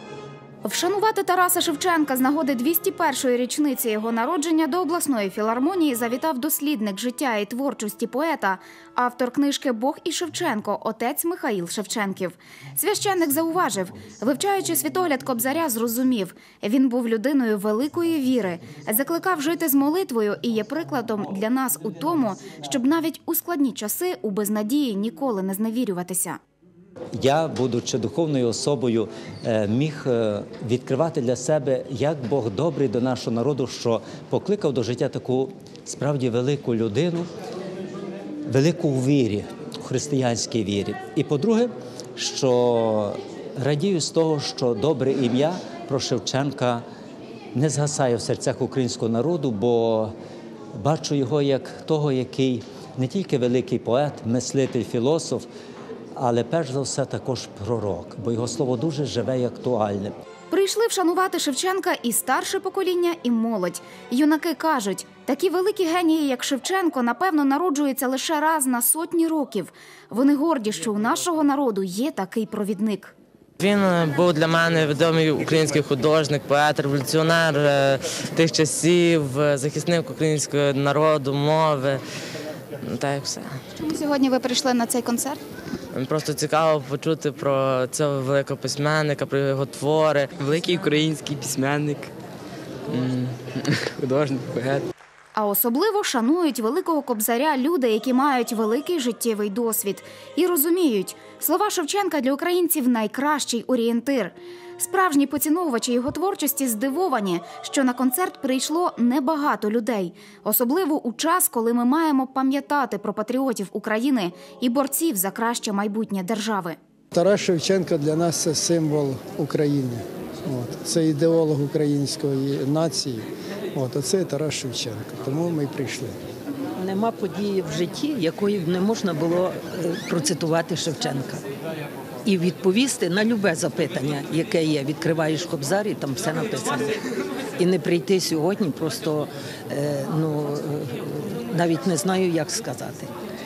Вшанувати Тараса Шевченка з нагоди 201-ї річниці його народження до обласної філармонії завітав дослідник життя і творчості поета, автор книжки Бог і Шевченко, отець Михаїл Шевченків. Священник зауважив, вивчаючи світогляд Кобзаря, зрозумів, він був людиною великої віри, закликав жити з молитвою і є прикладом для нас у тому, щоб навіть у складні часи у безнадії ніколи не зневірюватися. Я, будучи духовною особою, е, міг е, відкривати для себе, як Бог добрий до нашого народу, що покликав до життя таку справді велику людину, велику у вірі, у християнській вірі. І по-друге, що радію з того, що добре ім'я про Шевченка не згасає в серцях українського народу, бо бачу його як того, який не тільки великий поет, мислитель, філософ, але перш за все також пророк, бо його слово дуже живе і актуальне. Прийшли вшанувати Шевченка і старше покоління, і молодь. Юнаки кажуть, такі великі генії, як Шевченко, напевно, народжуються лише раз на сотні років. Вони горді, що у нашого народу є такий провідник. Він е, був для мене відомий український художник, поет, революціонер е, тих часів, е, захисник українського народу, мови. Ну, Та як все. Чому сьогодні ви прийшли на цей концерт? Просто цікаво почути про цього великого письменника, про його твори. Великий український письменник, художник, поет. А особливо шанують великого кобзаря люди, які мають великий життєвий досвід, і розуміють, слова Шевченка для українців найкращий орієнтир. Справжні поціновувачі його творчості здивовані, що на концерт прийшло небагато людей, особливо у час, коли ми маємо пам'ятати про патріотів України і борців за краще майбутнє держави. Тарас Шевченко для нас це символ України. Це ідеолог української нації. От. А це Тарас Шевченко. Тому ми прийшли. Нема події в житті, якої б не можна було е, процитувати Шевченка. І відповісти на любе запитання, яке є. Відкриваєш кобзар і там все написано. І не прийти сьогодні, просто е, ну, е, навіть не знаю, як сказати.